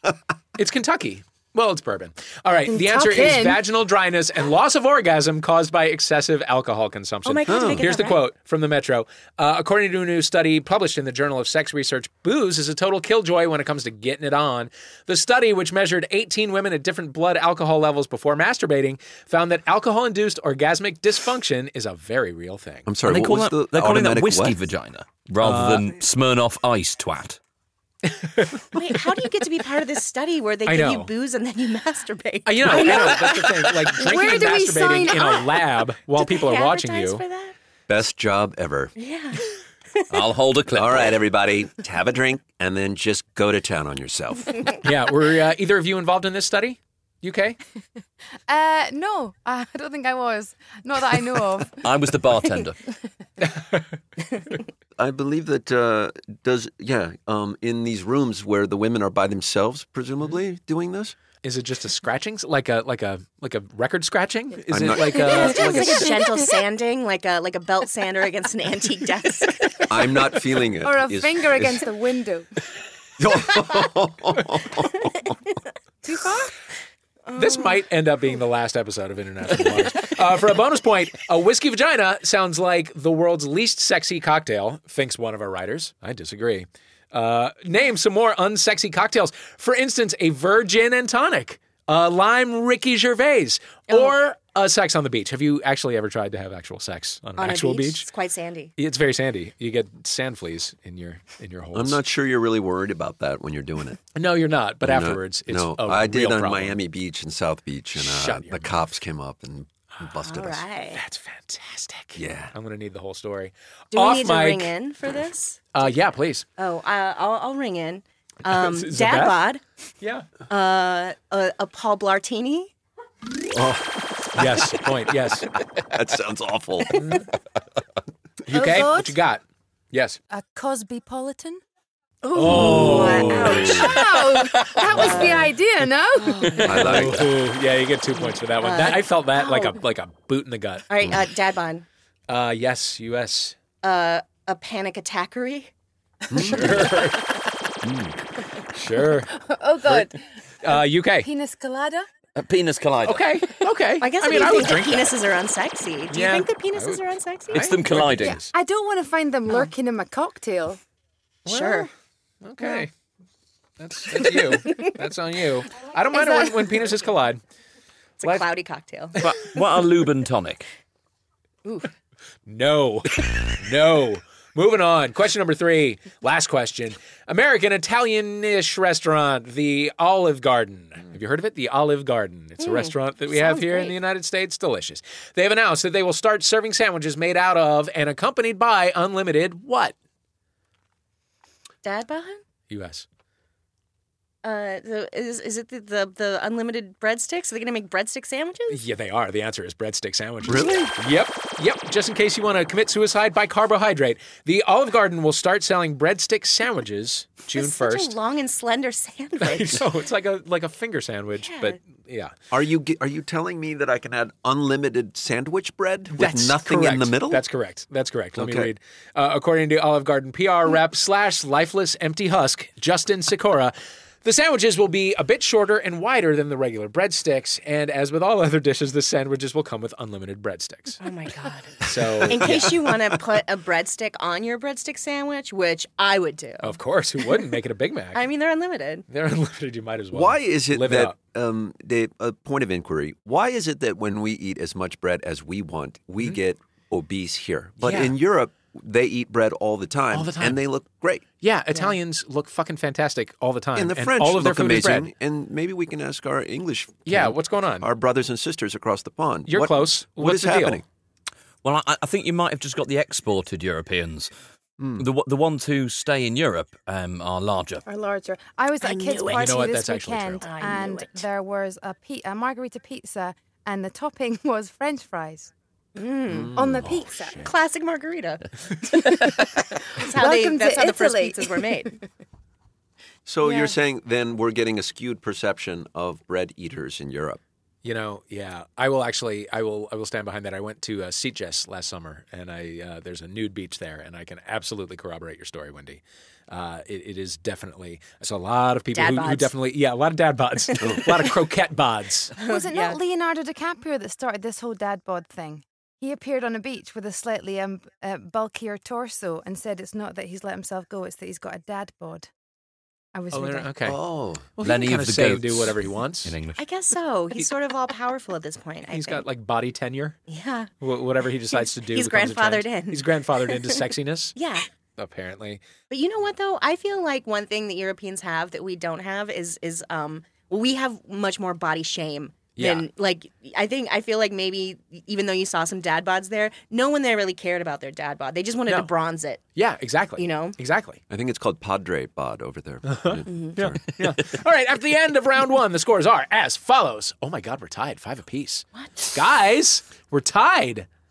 It's Kentucky. Well, it's bourbon. All right. The answer is Kentucky. vaginal dryness and loss of orgasm caused by excessive alcohol consumption. Oh my God, did I get Here's that the right? quote from the Metro. Uh, according to a new study published in the Journal of Sex Research, booze is a total killjoy when it comes to getting it on. The study, which measured 18 women at different blood alcohol levels before masturbating, found that alcohol induced orgasmic dysfunction is a very real thing. I'm sorry. they what call was that, the they're calling that automatic whiskey what? vagina Uh, rather than Smirnoff Ice twat. Wait, how do you get to be part of this study where they I give you know. booze and then you masturbate? Uh, You know, I know, that's the thing. Like drinking Where and do we sign masturbating in a up? lab while people They are watching advertise you. For that? Best job ever. Yeah. I'll hold a clip. All right, everybody, have a drink and then just go to town on yourself. yeah, were uh, either of you involved in this study? UK? Uh, no, I don't think I was. Not that I know of. I was the bartender. I believe that uh, does yeah um, in these rooms where the women are by themselves, presumably doing this. Is it just a scratching, like a like a like a record scratching? Is I'm it not- like Yeah, a it's just like a gentle sanding, like a like a belt sander against an antique desk. I'm not feeling it. Or a Is- finger is- against the window. Too far? This might end up being the last episode of International Waters. Uh, for a bonus point, a whiskey vagina sounds like the world's least sexy cocktail, thinks one of our writers. I disagree. Uh, name some more unsexy cocktails. For instance, a virgin and tonic, a lime Ricky Gervais, Oh. or a sex on the beach. Have you actually ever tried to have actual sex on an on actual a beach. It's quite sandy. It's very sandy. You get sand fleas in your in your holes. I'm not sure you're really worried about that when you're doing it. No, you're not. But No, afterwards, it's no, a I did real on problem. Miami Beach and South Beach, and uh, Shut the your cops came up and busted All us. right. That's fantastic. Yeah. I'm gonna need the whole story. Do Off we need mic. to ring in for this? Uh, yeah, please. Oh, I, I'll, I'll ring in. Um, Is- is it Dad bod, Yeah. a, a Paul Blartini. Oh, yes. Point. Yes. That sounds awful. You okay? God. What you got? Yes. A Cosbypolitan? Oh. Ouch. Wow, that was the idea, no? I like it. Ooh, yeah, you get two points for that one. That, I felt that like a like a boot in the gut. All right, uh, Dad bod, Uh, yes, U.S. a panic attackery. Sure. Oh, God. Uh, U.K. Penis colada? A penis collider. Okay. Okay. I guess I if mean, you I would think drink that that. penises are unsexy, do Yeah, you think that I penises would. are unsexy? It's them colliding. I don't want to find them lurking in my cocktail. Sure. Okay. That's that's you. that's on you. I don't mind it when, when penises collide. It's a cloudy cocktail. But what a lube and tonic. No. no. Moving on. Question number three. Last question. American Italian ish restaurant, the Olive Garden. Have you heard of it? The Olive Garden. It's a restaurant that we have Hmm. sounds here in great. the United States. Delicious. They have announced that they will start serving sandwiches made out of and accompanied by unlimited what? Dad bod, U.S. uh, the, is is it the, the the unlimited breadsticks? Are they gonna make breadstick sandwiches? Yeah, they are. The answer is breadstick sandwiches. Really? Yep. Yep. Just in case you want to commit suicide by carbohydrate, the Olive Garden will start selling breadstick sandwiches June It's 1st. Such a long and slender I sandwich. know it's like a like a finger sandwich, but yeah, Are you ge- are you telling me that I can add unlimited sandwich bread with That's nothing in the correct. middle? That's correct. That's correct. Let me Okay. read. Hmm. Uh, according to Olive Garden PR rep slash lifeless empty husk Justin Sikora, The sandwiches will be a bit shorter and wider than the regular breadsticks, and as with all other dishes, the sandwiches will come with unlimited breadsticks. Oh my god. So, In case you want to put a breadstick on your breadstick sandwich, which I would do. of course, who wouldn't make it a Big Mac? I mean, they're unlimited. They're unlimited. You might as well. Why is it live that up. um, the a point of inquiry? Why is it that when we eat as much bread as we want, we get obese here, but Mm-hmm. Yeah. in Europe they eat bread all the time, All the time. and they look great, Yeah, Italians look fucking fantastic all the time, and the French all of their look food is bread. amazing. And maybe we can ask our English, Yeah, kin, what's going on? our brothers and sisters across the pond. You're What- close. what What's is the deal? happening? Well, I, I think you might have just got the exported Europeans. The The the ones who stay in Europe um, are larger. Or larger. I was at a kids' knew it. You party know what? this That's actually true. weekend, I knew and it. there was a, pe- a margarita pizza, and the topping was French fries Mm. on Oh, the pizza. Classic margarita. that's how, they, Welcome to that's how the first Italy. pizzas were made. So Yeah. you're saying then we're getting a skewed perception of bread eaters in Europe. You know, yeah, I will actually, I will, I will stand behind that. I went to uh, Sitges last summer, and I uh, there's a nude beach there, and I can absolutely corroborate your story, Wendy. Uh, it, it is definitely. I saw a lot of people Dad who, who bods. definitely, yeah, a lot of dad bods, a lot of croquette bods. Was it Yeah. not Leonardo DiCaprio that started this whole dad bod thing? He appeared on a beach with a slightly um, uh, bulkier torso and said it's not that he's let himself go, it's that he's got a dad bod. I was Oh, reading. okay. Oh, Well, Lenny he can kinda of the say and Goats do whatever he wants. in English. I guess so. He's sort of all powerful at this point. I He's think. got like body tenure. yeah, Wh- Whatever he decides to do, he's becomes a trend. grandfathered in. He's grandfathered into sexiness, yeah. apparently. But you know what though? I feel like one thing that Europeans have that we don't have is is um we have much more body shame. Yeah. than like I think I feel like maybe even though you saw some dad bods there, no one there really cared about their dad bod. They just wanted No. to bronze it. Yeah, exactly. You know? exactly. I think it's called Padre Bod over there. Mm-hmm. Yeah. Sorry. All right, after the end of round one, the scores are as follows. Oh my God, we're tied, five apiece. What? Guys, we're tied.